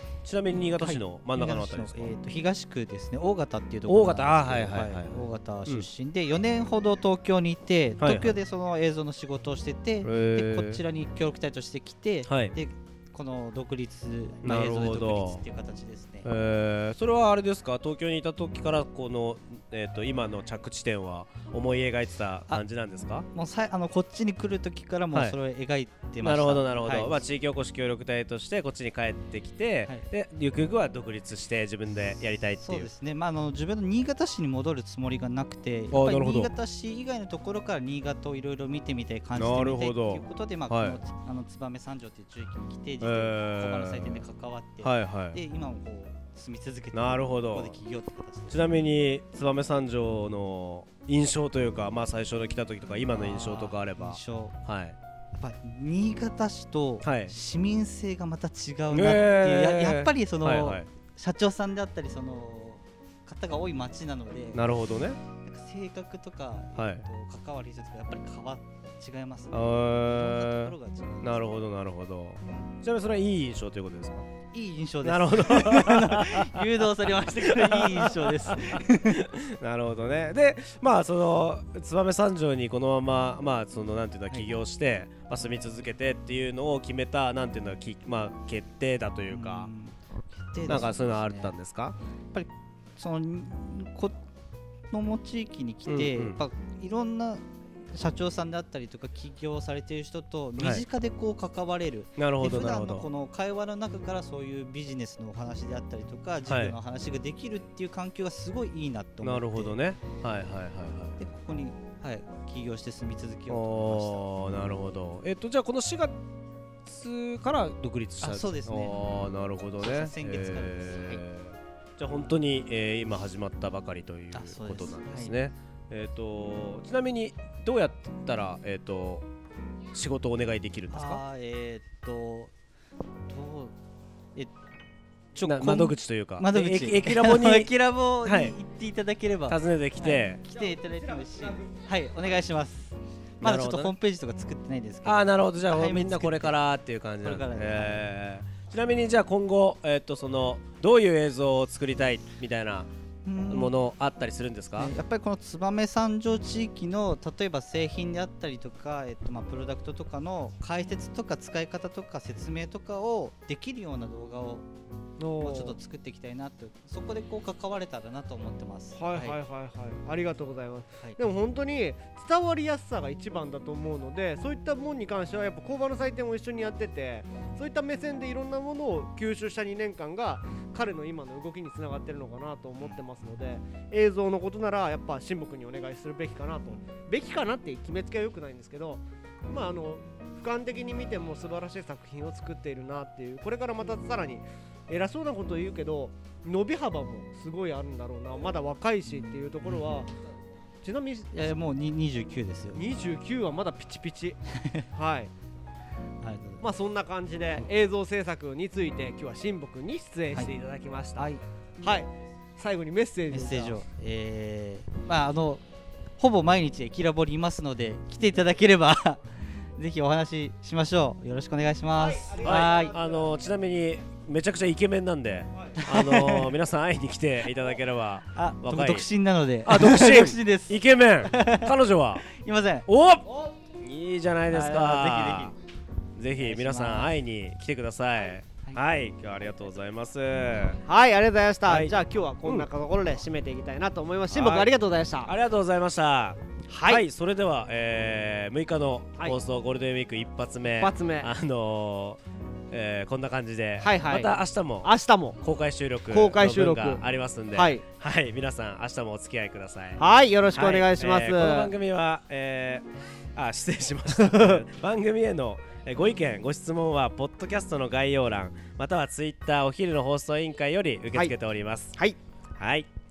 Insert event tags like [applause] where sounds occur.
ちなみに新潟市の真ん中のあたりですか、東のえーと東区ですね大型っていうところなんですけど大型あーはいはいはい大型出身で4年ほど東京にいて、はい東京でその映像の仕事をしてて、へーでこちらに協力隊として来て、はいでこの独立、なまあ、映るほど像で独立っていう形ですねえーそれはあれですか東京にいた時からこの、えー、と今の着地点は思い描いてた感じなんですかもうさいあのこっちに来る時からもうはいそれを描いてまなしるた、ほどなるほど、まはあ、地域おこし協力隊としてこっちに帰ってきて、はいでゆくゆくは独立して自分でやりたいい、ってそういでうすね、まあ、あの自分の新潟市に戻るつもりがなくてやっぱなりるほど新潟市以外のところから新潟をいろいろ見てみたい感じてみたいなるほとどいうことで、まあはいこのつあの燕三条という地域に来てへ実際ー小の祭典で関わって、はいはでい今もこう住み続けてなるほこどこで起業って形ですちなみに燕三条の印象というか、まあ、最初に来た時とか今の印象とかあれば印象はいやっぱ新潟市とはい市民性がまた違うなってえいう、ーややっぱりその、はいはい社長さんであったりその方が多い町なのでなるほどねなんか性格とか、はいえっと関わり人とかやっぱり変わ違いますね。あいろんなーところが違うなるほどなるほどちなみにそれはいい印象ということですかいい印象です。なるほど誘導されましたからいい印象です。なるほどねでまあその燕三条にこのまままあそのなんていうのはい起業して、まあ、住み続けてっていうのを決めたなんていうのはきまあ決定だというか、ん決定打なんかそういうのあったそんうですかですねそのこのも地域に来て、うんうんやっぱいろんな社長さんであったりとか起業されている人と身近でこう関われる。なるほでど普なるほ段のこどの会話の中からそういうビジネスのお話であったりとか事業の話ができるっていう環境がすごいいいなと思っなて、るほどねはいはいはいはいでここに、はい、起業して住み続けようと思いおーなるほどえっとじゃあこの4月から独立したあそうですねああなるほどそうでねす先月からですえーじゃあ本当に、えー今始まったばかりというあそうこですとなんですねえっ、とちなみにどうやったらえっ、と仕事をお願いできるんでましすたかあーえー、っとどうえちなこん窓口というか窓口え駅駅ラボ [laughs] に駅ラボには行いっていただければ、訪ねてきて、来ていただいてもいいしはいお願いしますまだちょっなるほどとねホームページとか作ってないですけどああなるほどじゃ早あめにみんなこれからっていう感じなんでこすれねからですえーちなみにじゃあ今後えっ、とそのどういう映像を作りたいみたいなものあったりするんですか、やっぱりこの燕三条地域の例えば製品であったりとか、えっと、まあプロダクトとかの解説とか使い方とか説明とかをできるような動画をもうちょっと作っていきたいなとそこでこう関われたらなと思ってますはいはいはいはい、ありがとうございます、はい、でも本当に伝わりやすさが一番だと思うのでそういったもんに関してはやっぱ工場の祭典を一緒にやっててそういった目線でいろんなものを吸収した2年間が彼の今の動きにつながってるのかなと思ってますので映像のことならやっぱ親睦にお願いするべきかなとべきかなって決めつけはよくないんですけどまああの俯瞰的に見ても素晴らしい作品を作っているなっていうこれからまたさらに偉そうなこと言うけど伸び幅もすごいあるんだろうなまだ若いしっていうところはちなみにいやもう29ですよ29はまだピチピチはいまあそんな感じで映像制作について今日は親睦に出演していただきました、はい、はい、最後にメッセージ、メッセージをえー、まああのほぼ毎日キラボリいますので来ていただければ [laughs] ぜひお話ししましょうよろしくお願いしますはい、あのちなみにめちゃくちゃイケメンなん [laughs] で、あの皆さん会いに来ていただければあ独身なのであ独身 [laughs] 独身ですイケメ [laughs] ン彼女はいませんおいいじゃないですかぜひぜひぜひ皆さん会いに来てください、はい、今日はありがとうございます。はいありがとうございました。じゃあ今日はこんなところで締めていきたいなと思います。しんぼくありがとうございました。ありがとうございました。はい、それでは、えー、6日の放送、ゴールデンウィーク一発目。一発目。あのえー、こんな感じで、はいはい、また明日も明日も公開収録公開収録ありますんで、はい、はい、皆さん明日もお付き合いください。はい、よろしくお願いします。はいえー、この番組は、えー、あ失礼しました。 [laughs] 番組へのご意見ご質問はポッドキャストの概要欄またはツイッターお昼の放送委員会より受け付けておりますはいはい、